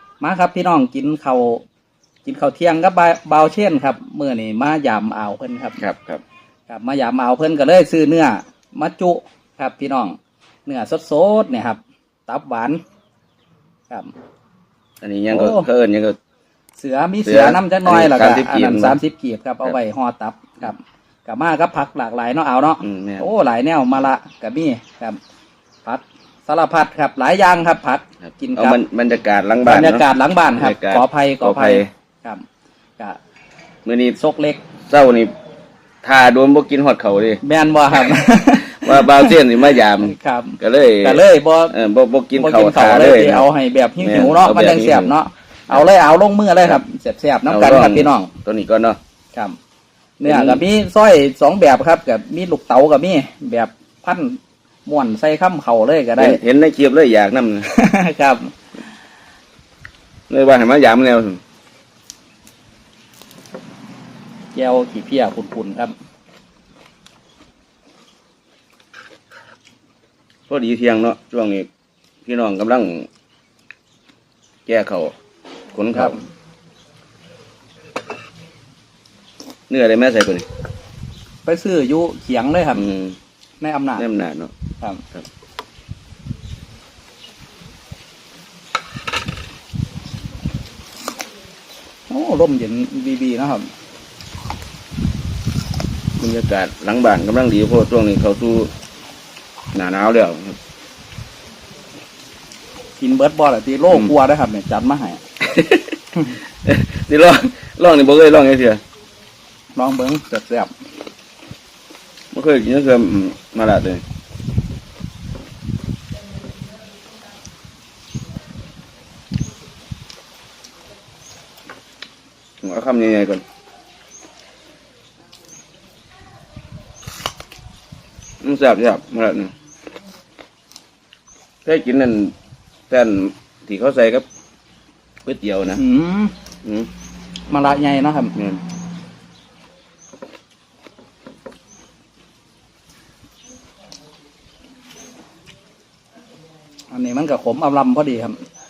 มาครับพี่น้องกินเขาวกินข้าวเที่ยงกับเบาวเช่นครับเมื่อนี้มายามอ่าวเพิ่นครับครับครับครับมายามอ่าวเพิ่นก็เลยซื้อเนื้อมาจุครับพี่น้องเนื้อสดๆเนี่ยครับ ตับหวานครับอันนี้ยังก็โอ้เขาเอิญยังก็เสือมีเสืเสืออน้ำจักหน้อยอันนี้แล้วก็30อันนั้นกีบสามสิบกีบครับเอาไว้ห่อตับครับ กับมากับผักหลากหลายเนาะเอาเนาะอืมแม่นโอ้หลายแนวมาละกับมีครับผักสารพัดครับหลายอย่างครับผักครับกินเอากับบรรบรรยากาศหลังบบ้ารนรยากาศหลังบ้านครับบรรยากาศขออภัยขออภัยขออภัยครับกะมื้อนี้ซกเล็กเช้านี่ทาโดนบ่กินฮอดเขาวเดิแมนบ่ครับ ว่าบ่าวเส้นสิมายาม ครับก็เลยก็เลยบ่ เออบ่บ่กินบ่เขาวกินเขาวทาเลเลยยเอาให้แบบหิแม่นวๆเนาะเอาแบบมันยังเสียบเนาะเอาเลยเอาลงมือเลยครับเสียบๆน้ำกันครับพี่น้องตัวนี้ก่อนเนาะ ครับ เนี่ยกับมีสร้อยสองแบบครับกับมีลูกเต๋ากับมีแบบพันม่วนใส่ข้ามเข่าเลยก็ได้ เห็นเห็นในคลิปเลยอยากนำครับเลยว่าให้มายามแล้วแก้วขี้เพียปุ่นๆครับพอดีเที่ยงเนาะช่วงนี้พี่น้องกำลังแก้เขาวขนคเขา รั ว บ เนื้อได้แม่ใส่ตัวนี้ไปซื้ออยุเขียงเลยครับ อืมในอำนาจ แน่มหนาจเนาะ ครับ ครับ โอ้ร่มเย็นบีบีนะครับ บรรยากาศหลังบ้านกำลังดีเพราะช่วงนี้เขาสู่หนาหนาวแล้วครับ กินเบิร์ดบอลอะตีโลอืม กลัวได้อครับเนี่ยจัดมาให้ นี่ลองลองนี่บ่เคยลองยังเสีย ลองเบิ้งแซ่บบ่เคยกินยังเสียอืมมาละเลยเอาคำใหญ่ๆก่อนมันแซ่บแซ่บมาละนี่เคยกินนั่นแท่นที่เขาใส่กับก๋วยเตี๋ยวนะๆอืมอืมมาละใหญ่เนาะครับ เนี่ย อันนี้ มันกับขมอำลำพอดีครับ